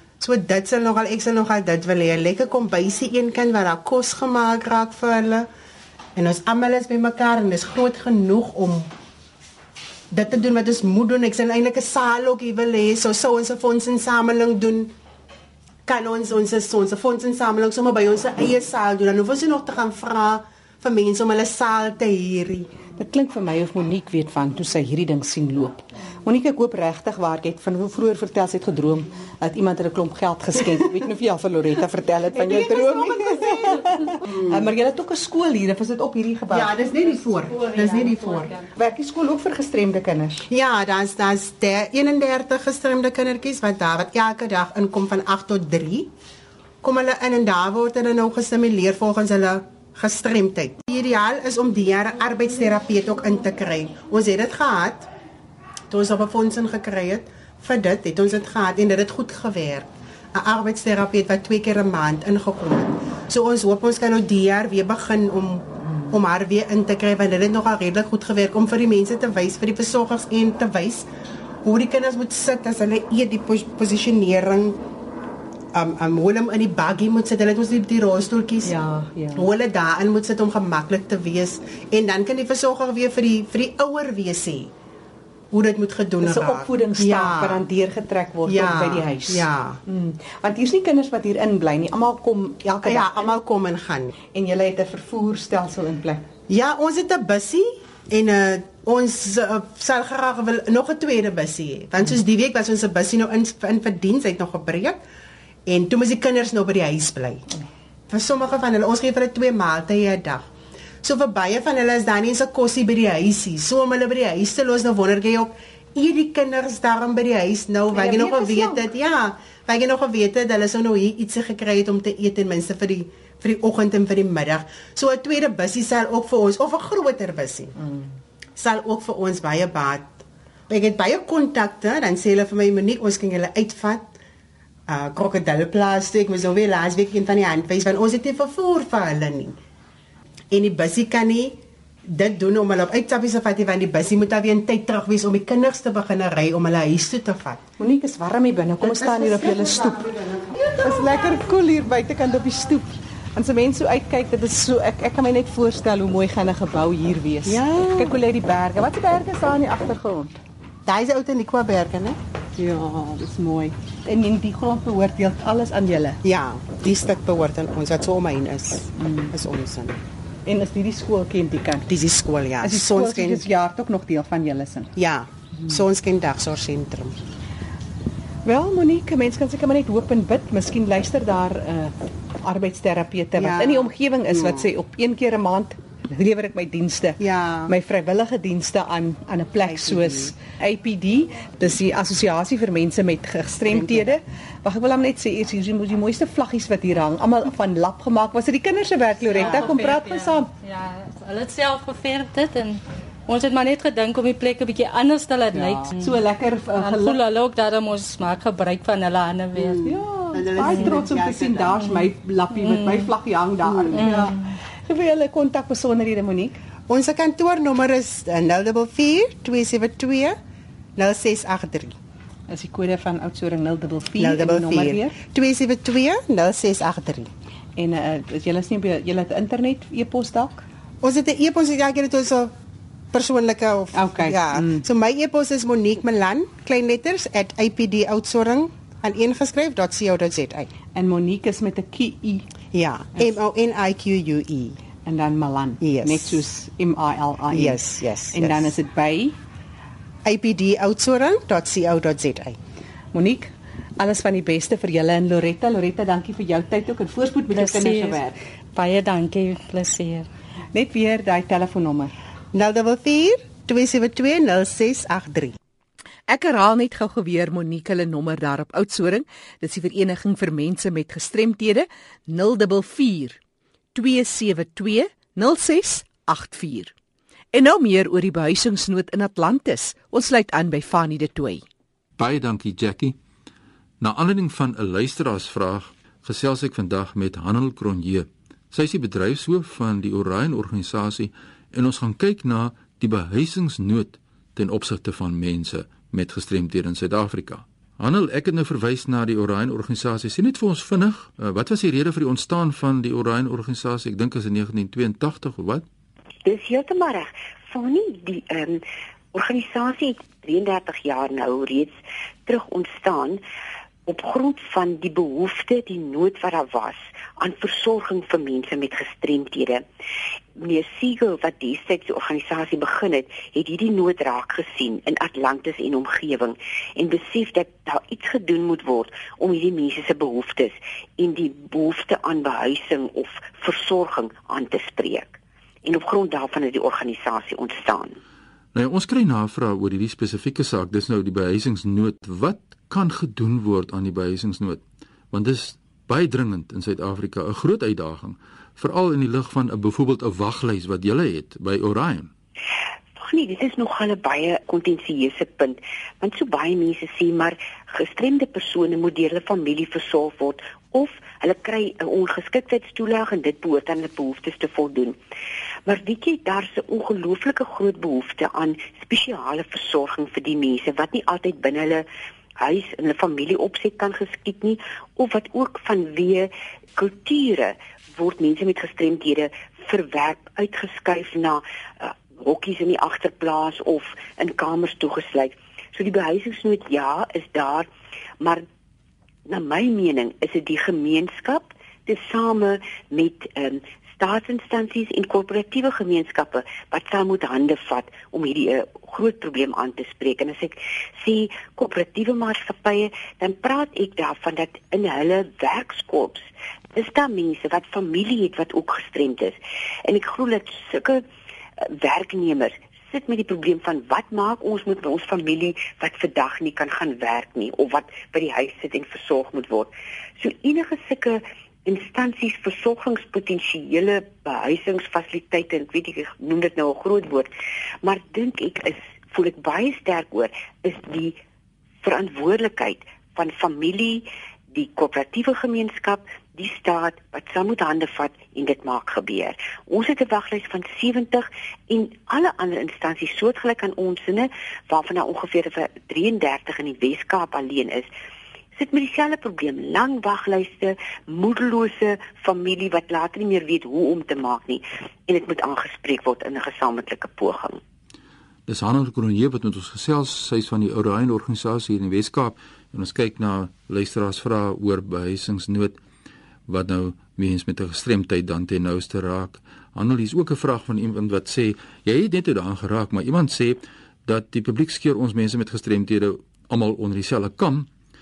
So dit sal nogal ek sal nogal dit wil hê. Lekker kom bysie een kind waar daar kos gemaak raak vir hulle. En ons almal is bymekaar en dis groot genoeg om dit te doen wat ons moet doen. Ek sal eintlik 'n saal ook hier wil hê. So sou ons 'n fondsinsameling doen. Kan ons ons ons 'n fondsinsameling sommer by ons eie saal doen. Dan hoef ons nie nog te gaan vra vir mense om hulle saal te huur nie. Dit klink vir my of Monique weet van toe sy hierdie ding sien loop. Monique ek hoop regtig waar ek het van hoe vroeër vertel sy het gedroom dat iemand haar 'n klomp geld geskenk het. Weet nie of jy al vir Loretta vertel het van jou droom nie. uh, maar jy het ook 'n skool hier, of is dit op hierdie gebou? Ja, dis net die voor. Dis net die voor. Werk die skool ook vir gestremde kinders? Ja, daar's daar's der 31 gestremde kindertjies wat daar wat elke dag inkom van 8 tot 3. Kom hulle in en daar word hulle nou gestimuleer volgens hulle gestremdheid. Ideaal is om die jare arbeidsterapeut ook in te kry. Ons het dit gehad. Toe ons op 'n fondsing gekry het vir dit, het ons dit gehad en dit het goed gewerk. 'n Arbeidsterapeut wat twee keer 'n maand ingekom het. So ons hoop ons kan nou die jaar weer begin om om haar weer in te kry want dit het nogal redelik goed gewerk om vir die mense te wys vir die versorgers en te wys hoe die kinders moet sit as hulle eet die pos posisionering um um hoe hulle in die buggy moet sit. Hulle het ons die, die rolstoeltjies. Ja, ja. Hoe hulle daarin moet sit om gemaklik te wees en dan kan die versorger weer vir die vir die ouer wees sê hoe dit moet gedoen Dis 'n raak. opvoedingsstap Ja. wat dan deurgetrek word Ja, tot by die huis. ja. Mm. Want hier's nie kinders wat hier in bly nie. Almal kom elke Ja, dag in almal kom en gaan. en jy het 'n vervoerstelsel in plek. Ja, ons het 'n bussie en uh, ons uh, sal graag wil nog 'n tweede bussie hê. Want soos die week was ons 'n bussie nou in in vir diens het nog gebreek en toe moes die kinders nou by die huis bly. Vir sommige van hulle ons gee vir hulle twee maaltye 'n dag. So vir baie van hulle is daar nie eens 'n kosie by die huisie. So om hulle by die huis te los nou wonder jy ook eet die kinders daarom by die huis nou wat jy nog geweet het. Ja, wat jy nog geweet het hulle sou nou hier ietsie gekry het om te eet ten minste vir die vir die oggend en vir die middag. So 'n tweede bussie sal ook vir ons of 'n groter bussie. Mm. Sal ook vir ons baie baat. Ek het baie kontakte, dan sê hulle vir my Monique, ons kan julle uitvat. Uh krokodilplastiek, ons wil laasweek een van die handwys want ons het nie vervoer vir hulle nie. En die bussie kan nie dit doen om hulle op uitstappies te vat want die bussie moet dan weer in tyd terug wees om die kinders te begin ry om hulle huis toe te vat. Monique is warm hier binne. Kom ons staan hier op julle stoep. Dit is lekker koel hier buitekant op die stoep. As 'n mens so uitkyk, dit is so ek ek kan my net voorstel hoe mooi gaan 'n gebou hier wees. Ja. Kyk hoe lê die berge. Watse berge is daar in die agtergrond? Daai is ou Tenikwa berge, né? Ja, dis mooi. En in die grond behoort deel alles aan julle. Ja, die stuk behoort aan ons wat so omheen is. Mm. Is ons in. En is hierdie skoolkind die kant? Dis die skool ja. Is die skoolkind Sonskyn. is jaar ook nog deel van julle sin. Ja. Sonskyn dagsorgsentrum. Wel, Monique, mense kan seker maar net hoop en bid. Miskien luister daar 'n uh, arbeidsterapeute wat Ja. in die omgewing is wat Ja. sê op een keer 'n maand lewer ek my dienste. Ja. My vrywillige dienste aan aan 'n plek soos APD, dis die assosiasie vir mense met gestremthede. Wag, ek wil hom net sê eers hier is die, die mooiste vlaggies wat hier hang, almal van lap gemaak. Was dit die kinders se werk, Loretta? Kom praat gou saam. Ja, hulle het self geverf dit en ons het maar net gedink om die plek 'n bietjie anders te laat lyk. So lekker uh, Dan voel hulle ook dat ons maak gebruik van hulle hande weer. Ja, En hulle baie trots om te sien daar's my lappie met my vlaggie hang daar. Ja. Gee vir julle kontakbesonderhede Monique. Ons kantoornommer is 044 272 0683. Is die kode van Oudtshoorn 044 en die nommer 044 weer. 272 0683. En uh, is julle is nie op julle het internet e-pos dalk? Ons het 'n e-pos ja, ek het dit so persoonlike of Okay. ja. Mm. So my e-pos is Monique Melan, klein letters @ipdoutsoring aan eengeskryf.co.za. En Monique is met 'n Q I Ja, M O N I Q U E. en dan Malan. Yes. Net soos M A L A N. Yes, yes, En yes. dan is dit by ipdoutsoring.co.za. Monique. Alles van die beste vir julle en Loretta. Loretta, dankie vir jou tyd ook en voorspoed met jou kinders se werk. Baie dankie, plesier. Net weer daai telefoonnommer. 044 272 0683. Ek herhaal net gou geweer Monique hulle nommer daar op Oudtshoorn. Dis die vereniging vir mense met gestremthede 044 272 0684. En nou meer oor die behuisingsnood in Atlantis. Ons sluit aan by Fanny de Tooy. Baie dankie Jackie. Na aanleiding van 'n luisteraarsvraag gesels ek vandag met Hanel Cronje. Sy is die bedryfshoof van die Orion organisasie en ons gaan kyk na die behuisingsnood ten opsigte van mense met gestremdhede in Suid-Afrika. Hanel, ek het nou verwys na die Orion organisasie. Sien net vir ons vinnig, uh, wat was die rede vir die ontstaan van die Orion organisasie? Ek dink is in 1982 of wat? Dis heeltemal reg. Fanny, die ehm um, organisasie het 33 jaar nou reeds terug ontstaan op grond van die behoefte, die nood wat daar was aan versorging vir mense met gestremthede. Meneer Siegel wat die organisasie begin het, het hierdie nood raak gesien in Atlantis en omgewing en besef dat daar iets gedoen moet word om hierdie mense se behoeftes en die behoefte aan behuising of versorging aan te spreek. En op grond daarvan het die organisasie ontstaan. Nou ons kry navraag oor hierdie spesifieke saak, dis nou die behuisingsnood. Wat kan gedoen word aan die behuisingsnood? Want dis baie dringend in Suid-Afrika, 'n groot uitdaging, veral in die lig van 'n byvoorbeeld 'n waglys wat jy het by Orion. Ag nee, dit is nog 'n baie kontensieuse punt, want so baie mense sê maar gestremde persone moet deur hulle familie versorg word of hulle kry 'n ongeskiktheidstoelaag en dit behoort aan hulle behoeftes te voldoen. Maar weet jy, daar's 'n ongelooflike groot behoefte aan spesiale versorging vir die mense wat nie altyd binne hulle huis en 'n familieopset kan geskied nie of wat ook vanweë kulture word mense met gestremdhede verwerp uitgeskuif na uh, hokkies in die agterplaas of in kamers toegesluit. So die behuisingsnood ja, is daar, maar na my mening is dit die gemeenskap tesame met um, staatsinstansies en korporatiewe gemeenskappe wat saam moet hande vat om hierdie uh, groot probleem aan te spreek. En as ek sê korporatiewe maatskappye dan praat ek daarvan dat in hulle werkskorps is daar mense wat familie het wat ook gestremd is. En ek glo dat sulke uh, werknemers sit met die probleem van wat maak ons met ons familie wat vandag nie kan gaan werk nie of wat by die huis sit en versorg moet word. So enige sulke instansies versorgingspotensiële behuisingsfasiliteite, ek weet ek noem dit nou 'n groot woord, maar dink ek is voel ek baie sterk oor is die verantwoordelikheid van familie, die koöperatiewe gemeenskap, die staat wat saam moet hande vat en dit maak gebeur. Ons het 'n waglys van 70 en alle ander instansies soortgelyk aan ons sinne waarvan daar ongeveer 33 in die Wes-Kaap alleen is sit met dieselfde probleem, lang waglyste, moedelose familie wat later nie meer weet hoe om te maak nie. En dit moet aangespreek word in 'n gesamentlike poging. Dis Hanna Kronje wat met ons gesels, sy is van die Orion organisasie in die Wes-Kaap. En ons kyk na luisteraars vra oor behuisingsnood wat nou mense met 'n gestremdheid dan ten nouste raak. Hanna, hier is ook 'n vraag van iemand wat sê jy het net daaraan geraak, maar iemand sê dat die publiek skeer ons mense met gestremdhede almal onder dieselfde kam